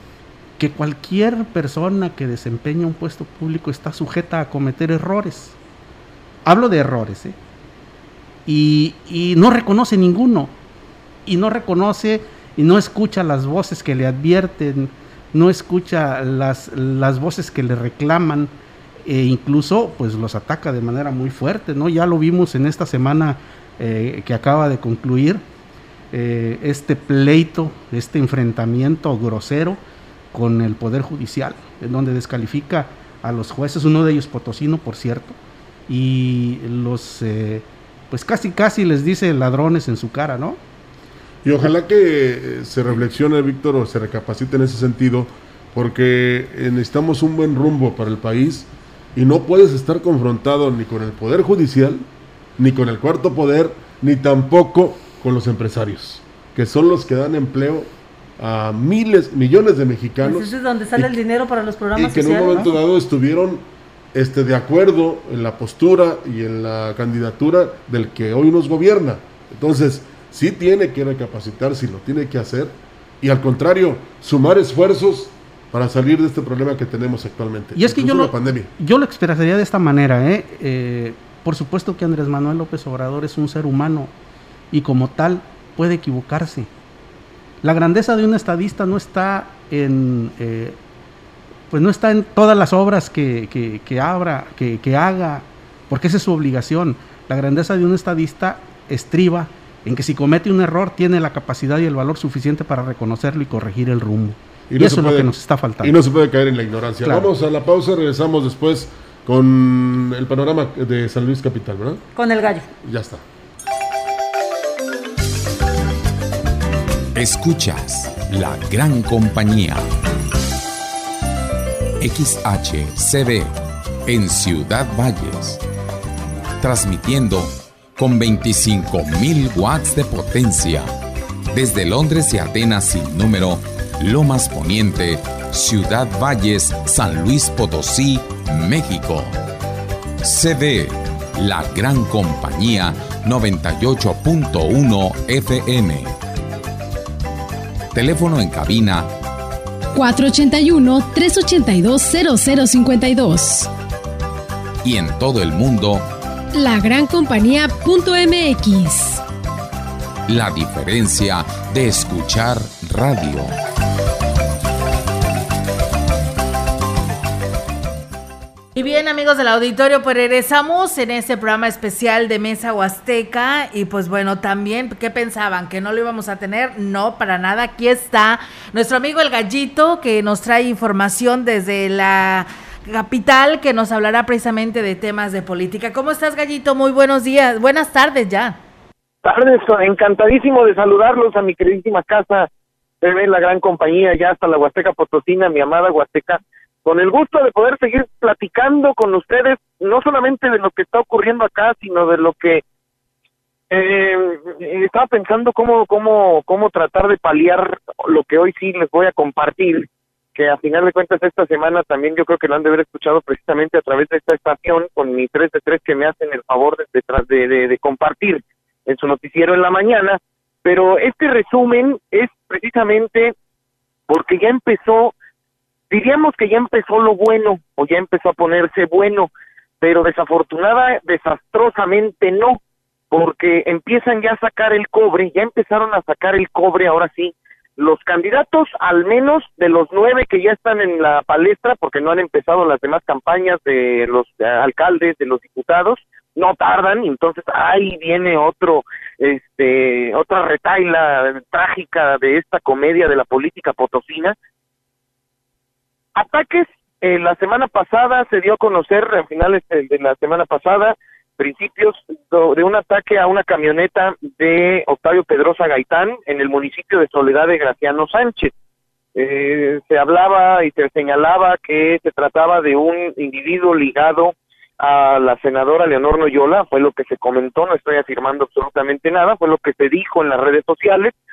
que cualquier persona que desempeña un puesto público está sujeta a cometer errores. Hablo de errores, ¿eh? y, no reconoce ninguno, y no reconoce y no escucha las voces que le advierten, no escucha las, las voces que le reclaman, e incluso pues los ataca de manera muy fuerte, ¿no? Ya lo vimos en esta semana eh, que acaba de concluir, eh, este pleito, este enfrentamiento grosero con el Poder Judicial, en donde descalifica a los jueces, uno de ellos potosino, por cierto, y los, eh, pues casi casi les dice ladrones en su cara, ¿no? Y ojalá que eh, se reflexione, Víctor, o se recapacite en ese sentido, porque eh, necesitamos un buen rumbo para el país y no puedes estar confrontado ni con el Poder Judicial, ni con el Cuarto Poder, ni tampoco con los empresarios, que son los que dan empleo a miles, millones de mexicanos. Pues ese es donde sale el dinero para los programas y que en un sociales. momento dado estuvieron este, de acuerdo en la postura y en la candidatura del que hoy nos gobierna. Entonces, sí tiene que recapacitarse y lo tiene que hacer. Y al contrario, sumar esfuerzos para salir de este problema que tenemos actualmente. Y es que yo lo, pandemia. yo lo expresaría de esta manera, ¿eh? Eh, por supuesto que Andrés Manuel López Obrador es un ser humano y como tal puede equivocarse. La grandeza de un estadista no está en, eh, pues no está en todas las obras que, que, que abra, que, que haga, porque esa es su obligación. La grandeza de un estadista estriba en que si comete un error tiene la capacidad y el valor suficiente para reconocerlo y corregir el rumbo. Y, no eso es lo que nos está faltando. Y no se puede caer en la ignorancia. Claro. Vamos a la pausa, regresamos después con el panorama de San Luis Capital, ¿verdad? Con el gallo. Ya está. Escuchas la gran compañía. XHCB en Ciudad Valles. Transmitiendo con 25.000 watts de potencia. Desde Londres y Atenas sin número, Lomas Poniente, Ciudad Valles, San Luis Potosí, México. CD, la gran compañía 98.1 FM. Teléfono en cabina 481-382-0052. y en todo el mundo, Lagrancompañía.mx. la diferencia de escuchar radio. Y bien, amigos del auditorio, pues regresamos en este programa especial de Mesa Huasteca. Y pues bueno, también, ¿qué pensaban? ¿Que no lo íbamos a tener? No, para nada. Aquí está nuestro amigo el Gallito, que nos trae información desde la capital, que nos hablará precisamente de temas de política. ¿Cómo estás, Gallito? Muy buenos días. Buenas tardes ya. tardes, encantadísimo de saludarlos a mi queridísima casa, TV, la gran compañía, ya hasta la Huasteca Potosina, mi amada Huasteca, con el gusto de poder seguir platicando con ustedes, no solamente de lo que está ocurriendo acá, sino de lo que eh, estaba pensando cómo, cómo, cómo tratar de paliar lo que hoy sí les voy a compartir, que a final de cuentas esta semana también yo creo que lo han de haber escuchado precisamente a través de esta estación con mi 3 de 3 que me hacen el favor de, de, de, compartir en su noticiero en la mañana, pero este resumen es precisamente porque ya empezó, diríamos que ya empezó lo bueno o ya empezó a ponerse bueno, pero desafortunada, desastrosamente no, porque empiezan ya a sacar el cobre, ya empezaron a sacar el cobre ahora sí, los candidatos, al menos de los nueve que ya están en la palestra, porque no han empezado las demás campañas de los alcaldes, de los diputados, no tardan y entonces ahí viene otro este otra retaila trágica de esta comedia de la política potosina ataques eh, la semana pasada se dio a conocer a finales de, la semana pasada principios de un ataque a una camioneta de Octavio Pedrosa Gaitán en el municipio de Soledad de Graciano Sánchez eh, se hablaba y se señalaba que se trataba de un individuo ligado a la senadora Leonor Noyola, fue lo que se comentó, no estoy afirmando absolutamente nada, fue lo que se dijo en las redes sociales,